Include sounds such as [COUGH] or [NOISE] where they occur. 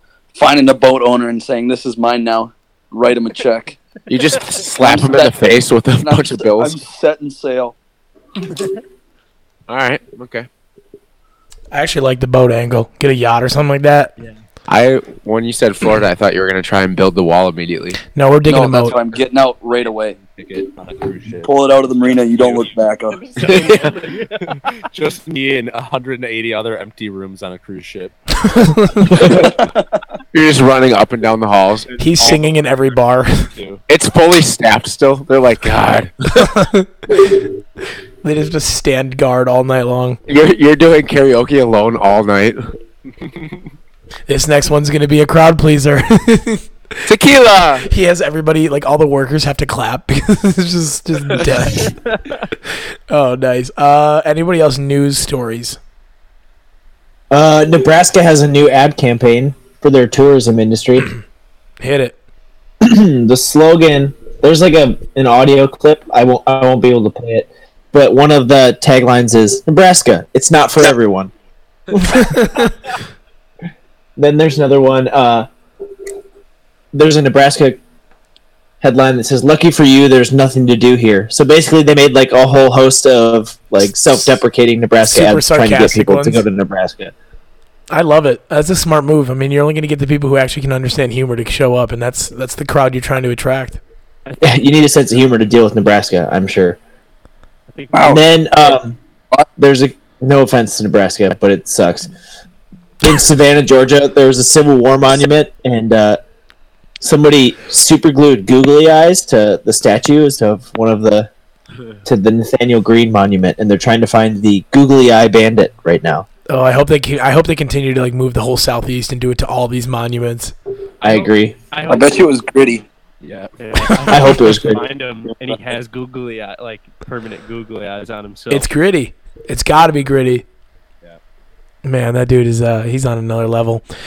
finding the boat owner and saying, "This is mine now." Write him a [LAUGHS] check. You just slap them in the face with a And I'm bunch of s- bills. I'm setting sail. All right. Okay. I actually like the boat angle. Get a yacht or something like that. I when you said Florida, I thought you were gonna try and build the wall immediately. No, we're digging No, a that's moat. what I'm getting out right away. Ticket on a cruise ship. Pull it out of the marina. You don't look back. [LAUGHS] Up. [LAUGHS] Just me and 180 other empty rooms on a cruise ship. You're just running up and down the halls. He's singing in every bar. [LAUGHS] Too. It's fully staffed still. They're like, God, They just, just stand guard all night long. you're you're doing karaoke alone all night. This next one's gonna be a crowd pleaser. [LAUGHS] Tequila. he has everybody like all the workers have to clap [LAUGHS] because it's just just death. oh, nice. Uh, anybody else news stories? Uh, Nebraska has a new ad campaign for their tourism industry. Hit it. the slogan there's like a an audio clip. I won't I won't be able to play it, but one of the taglines is Nebraska. It's not for [LAUGHS] everyone. then there's another one. Uh, there's a Nebraska headline that says "Lucky for you, there's nothing to do here." So basically, they made like a whole host of like self-deprecating Nebraska Super ads trying to get sarcastic people to ones. go to Nebraska. [LAUGHS] I love it. That's a smart move. I mean, you're only gonna get the people who actually can understand humor to show up, and that's that's the crowd you're trying to attract. Yeah, you need a sense of humor to deal with Nebraska, I'm sure. And then um, there's a no offense to Nebraska, but it sucks. In Savannah, Georgia, there was a Civil War monument, and uh, somebody super glued googly eyes to the statues of one of the to the Nathaniel Green Monument, and they're trying to find the Googly Eye Bandit right now. Oh, I hope they can, I hope they continue to like move the whole southeast and do it to all these monuments. Oh. I agree. I bet you it was gritty. Yeah. I hope it was good. Find him, and he has googly eye, like permanent googly eyes on himself. It's gritty. It's got to be gritty. Yeah. Man, that dude is uh he's on another level.